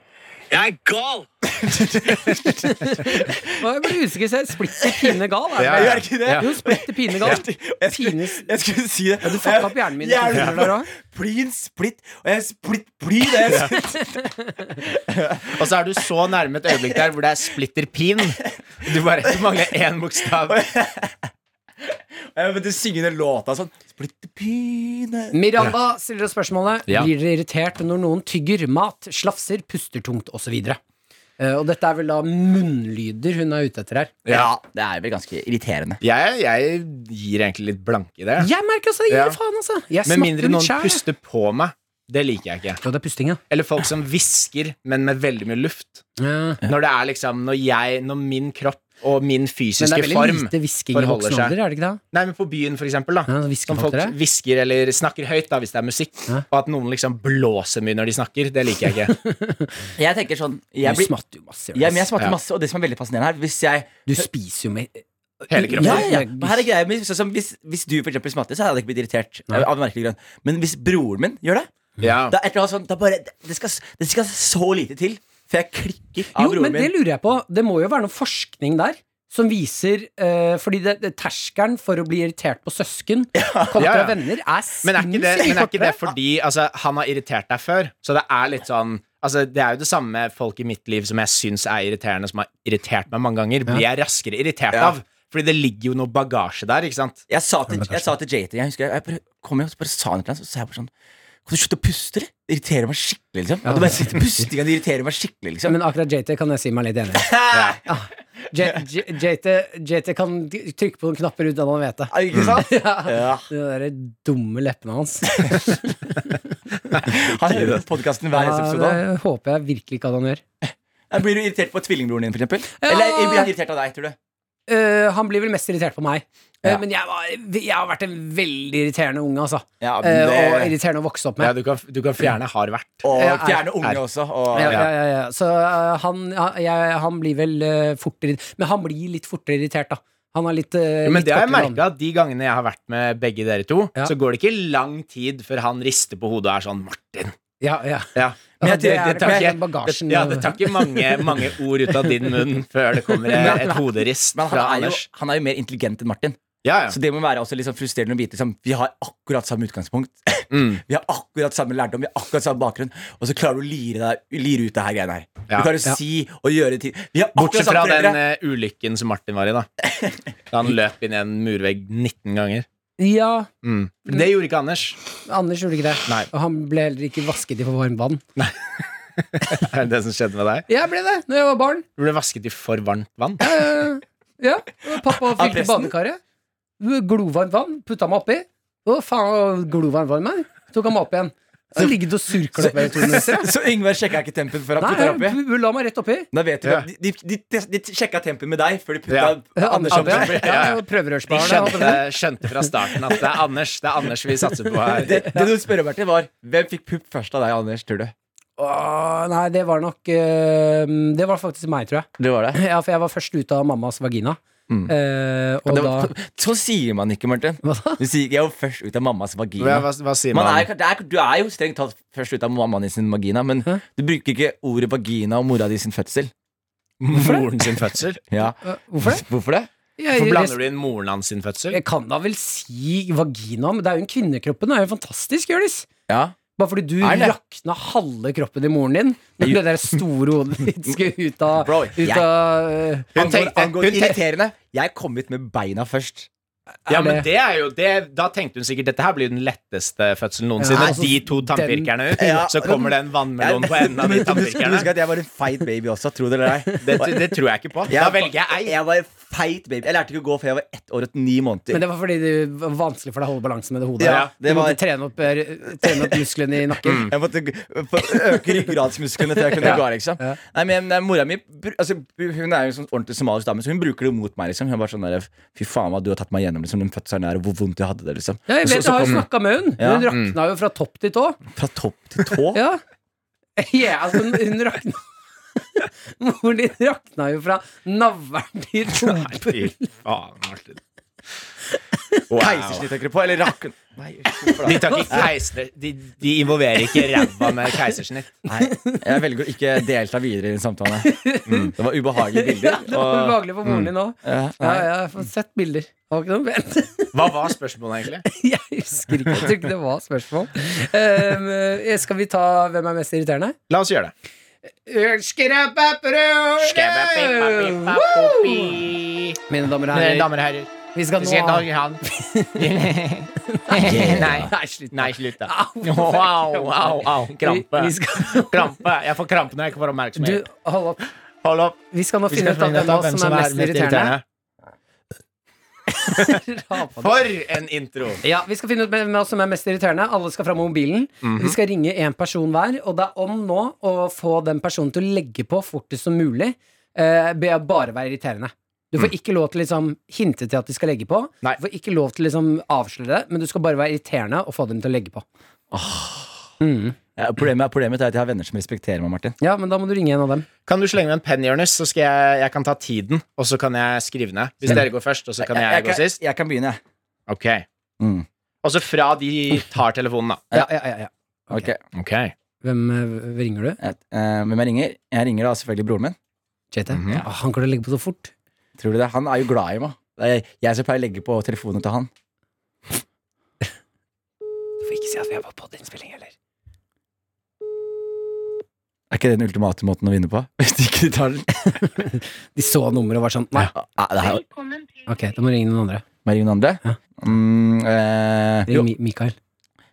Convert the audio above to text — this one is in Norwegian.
Jeg er gal! Å, Jeg ble usikker. så jeg Splitter pine gal? Er det Ja, det? ja. Gjør ikke det? Ja. Jo, splitter pine gal. Jeg skulle, Pines- jeg skulle si det. du fucka opp hjernen min i Hjernen- to timer der også. Plin, splitt, og jeg splitt, plin. og Jeg Og så er du så nærme et øyeblikk der hvor det er splitter pin. Du bare du mangler én bokstav. Jeg begynte å synge den låta sånn Splitter pine Miranda stiller oss spørsmålet Ja. Blir dere irritert når noen tygger mat, slafser, puster tungt osv.? Eh, Og dette er vel da munnlyder hun er ute etter her. Ja, det er vel ganske irriterende. Jeg, jeg gir egentlig litt blanke i det. Jeg merker altså, gi Ja. faen, altså! Jeg Med mindre smatter noen litt sjæl. puster på meg. Det liker jeg ikke. Ja, det er pusting, ja. Eller folk som hvisker, men med veldig mye luft. Når det er liksom Når jeg Når min kropp og min Men det fysiske er veldig form lite hvisking i forholder voksen seg. alder, er det ikke det? Nei, men på byen, for eksempel, da. Ja, så hvisker som folk folk til deg? hvisker eller snakker høyt, da, hvis det er musikk. Ja. Og at noen liksom blåser mye når de snakker. Det liker jeg ikke. Jeg tenker sånn Du Jeg, blir, smatter jo masse. ja, men jeg Jonas. smaker Ja. masse, og det som er veldig fascinerende her Hvis jeg Du spiser jo med Hele ja, kroppen. ja, ja. men Her er greia, men sånn som hvis, hvis du for eksempel smatter, så hadde jeg ikke blitt irritert. Nei. Av en merkelig grunn Men hvis broren min gjør det, Ja. da er det, sånn, da bare, det, skal, det skal så lite til. For jeg klikker av Jo, men broren det min. lurer jeg på. Det må jo være noe forskning der. Som viser eh, Fordi det, det, terskelen for å bli irritert på søsken kontra Ja, ja. venner er Men er ikke det, men sinnssykt er ikke det kortere. fordi altså, han har irritert deg før? Så det er litt sånn Altså, Det er jo det samme folk i mitt liv som jeg syns er irriterende, som har irritert meg mange ganger, blir jeg raskere irritert Ja. av. Fordi det ligger jo noe bagasje der, ikke sant? Jeg sa til, jeg sa til JT Jeg husker jeg, jeg bare, kom hjem og så bare sa han til ham, så sa jeg bare sånn Kan du slutte å puste, eller? Det irriterer meg skikkelig, liksom. Og du bare sitter pustinga, det irriterer meg skikkelig, Ja, liksom. Men akkurat JT kan jeg si meg litt enig i. Ja. Ah. J- J- JT, JT kan trykke på noen knapper uten at han vet det. Ja, Ikke sant? Ja. De derre dumme leppene hans. Han hører på podkasten hver eneste Ja, episode. det håper jeg virkelig ikke at han gjør. Ja, Eh, Blir du irritert på tvillingbroren din, for eksempel? Ja. Eller blir han irritert av deg, tror du? Eh, han blir vel mest irritert på meg. Eh, Ja. Men jeg, var, jeg har vært en veldig irriterende unge, altså. Ja, Eh, og det- irriterende å vokse opp med. Ja, du kan, du kan fjerne 'har vært'. Og Ja, er- fjerne unge er- også. Og, ja, ja. ja, ja, ja. Så eh, han, ja, jeg, han blir vel eh, fortere Men han blir litt fortere irritert, da. Han er litt, eh, Men litt det har jeg kortere vann. merket at de gangene jeg har vært med begge dere to, Ja. så går det ikke lang tid før han rister på hodet og er sånn 'Martin'. Ja, ja. Ja. Men jeg det, tror- det, tar ikke, jeg- den bagasjen- det, ja, det tar ikke mange, mange ord ut av din munn før det kommer et hoderist Men han fra er, jo, Anders. han er jo mer intelligent enn Martin, Ja, ja. så det må være også litt sånn frustrerende å vite liksom, Vi har akkurat samme utgangspunkt, Mm. vi har akkurat samme lærdom, vi har akkurat samme bakgrunn, og så klarer du å lire, deg, lire ut det her greiene her. Ja. Du klarer å Ja. si og gjøre ting Vi har akkurat Bortsett samme fra den foreldre. eh, ulykken som Martin var i, da. Da han løp inn i en murvegg 19 ganger. ja, Mm. Det gjorde ikke Anders. Anders gjorde ikke det. Nei. Og han ble heller ikke vasket i for varmt vann. Er det det som skjedde med deg? Jeg ble det når jeg var barn. Du ble vasket i for varmt vann. Eh, ja, og Pappa fylte presten? badekaret. Glovarmt vann. Putta meg oppi. Å, faen, glovarmt vann meg. Tok han meg opp igjen. Så ligger du og surkler opp i to minutter. Så, så Yngvar sjekka ikke tempen før han eh, Nei, putta det oppi? jeg la meg rett oppi. Da vet du Ja. at de, de, de, de sjekka tempen med deg før de putta Ja. Anders Anders oppi. ja, ja, ja, De prøverørsbarn. ja, skjønte, skjønte fra starten at det er Anders Det er Anders vi satser på her. Det, det du spør om, Martin, var hvem fikk pupp først av deg, Anders, tror du? Åh, nei, det var nok eh, Det var faktisk meg, tror jeg. Det var det. Ja, For jeg var først ut av mammas vagina. Mm. Eh, og det da var, så Sånn sier man ikke, Martin. Hva da? Du sier ikke 'jeg var først ut av mammas Hva, vagina'. hva, hva sier Man man? er, det er, du er jo strengt tatt først ut av mammaen din sin vagina, men Hæ? du bruker ikke ordet 'vagina' og mora di sin fødsel. Moren sin fødsel? Ja. Eh, Hvorfor det? Hvorfor det? Jeg, Hvorfor blander jeg, du inn moren hans sin fødsel? jeg kan da vel si vagina, men det er jo en kvinnekroppen. Det er jo fantastisk, Jonis. Ja. Bare fordi du Er det? rakna halve kroppen til moren din når det der store hodet ditt skulle ut av, Bro, ut jeg- av eh, Hun tenkte- angår hun tenkte- irriterende. Jeg kom hit med beina først. Ja, Er men det- det er jo det, Da tenkte hun sikkert dette her blir den letteste fødselen noensinne. Ja, altså, de to tannpirkerne ut, Ja. så kommer det en vannmelon på enden av de Du skal huske tannpirkerne. at jeg var en feit baby også, tro det eller ei. Det, det tror jeg ikke på. Da velger jeg ei. Jeg var en feit baby. Jeg lærte ikke å gå før jeg var ett år og ni måneder. Men det var fordi det var vanskelig for deg å holde balansen med det hodet. Ja, det du måtte var- Mm. trene, opp, eh, trene opp musklene i nakken. Jeg måtte g- få øke ryggradsmusklene til jeg kunne gå. liksom Nei, men eh, Mora mi br- altså, Hun er jo en sånn ordentlig somalisk dame, så hun bruker det mot meg. liksom Hun er bare sånn der, Fy faen, hva du har tatt meg gjennom liksom, den fødselen der, og hvor vondt jeg hadde det. liksom Ja, jeg Og så- vet, så jeg har jo kom- snakka med hun. Ja. Hun rakna jo fra topp til tå. Fra topp til tå? Ja, ja altså, hun- hun rakna Moren din rakna jo fra navlen til rumpa. Fy faen, Martin. Keisersnitt tenker du på? Eller rakken? Nei, De tar ikke keiser... De, de involverer ikke ræva med keisersnitt. Nei, jeg velger å ikke delta videre i den samtalen. Mm. Det var ubehagelige Ja, bilder. det var og- ubehagelig for moren din òg. Ja, Ja, nei. jeg har sett bilder. Det var ikke noe bedre. Hva var spørsmålet, egentlig? Jeg husker ikke. Jeg tror ikke det var spørsmål. Eh, skal vi ta Hvem er mest irriterende? La oss gjøre det. Mine damer og Mine herrer, damer og herrer. vi skal Vi skal nå ha ta han. Nei, Nei, slutt. nei, slutt, da. Au, Au, au, au. Krampe. Vi, vi skal, Krampe. Jeg får krampe når jeg ikke får du, oppmerksomhet. hold opp. Hold opp. Vi skal nå Vi finne skal ut finne ut av av hvem av oss som er mest irriterende. For en intro! Ja, Vi skal finne ut hvem av oss som er mest irriterende. Alle skal fram mobilen. Vi skal ringe én person hver, og det er om nå å få den personen til å legge på fortest som mulig. Eh, Be å bare være irriterende. Du Mm. får ikke lov til å liksom, hinte til at de skal legge på. Nei. Du får ikke lov til å liksom, avsløre det, men du skal bare være irriterende og få dem til å legge på. Ja, problemet, problemet er at jeg har venner som respekterer meg, Martin. Ja, men da må du ringe en av dem. Kan du slenge med en penn, Jonis, så skal jeg, jeg kan ta tiden, og så kan jeg skrive ned. Hvis dere går først, og så kan Mm. jeg, gå kan, sist. jeg kan begynne, jeg. Ok. Mm. Og så fra de tar telefonen, da. Ja, ja, ja, ja. Ok. Ok. Hvem eh, ringer du? Et, eh, hvem jeg ringer? Jeg ringer da selvfølgelig broren min. JT? Mhm. ja, han kan du legge på så fort. Tror du det? Han er jo glad i meg. Det er jeg som pleier å legge på telefonen til han. Du får ikke si at vi er på podiinnspilling heller. Er ikke det den ultimate måten å vinne på? Hvis de ikke tar den. De så nummeret og var sånn Nei. Ah, det her Ok, da må du ringe noen andre. Må jeg ringe noen Ja. andre? Mm, eh, Ring jo, Mi Mikael.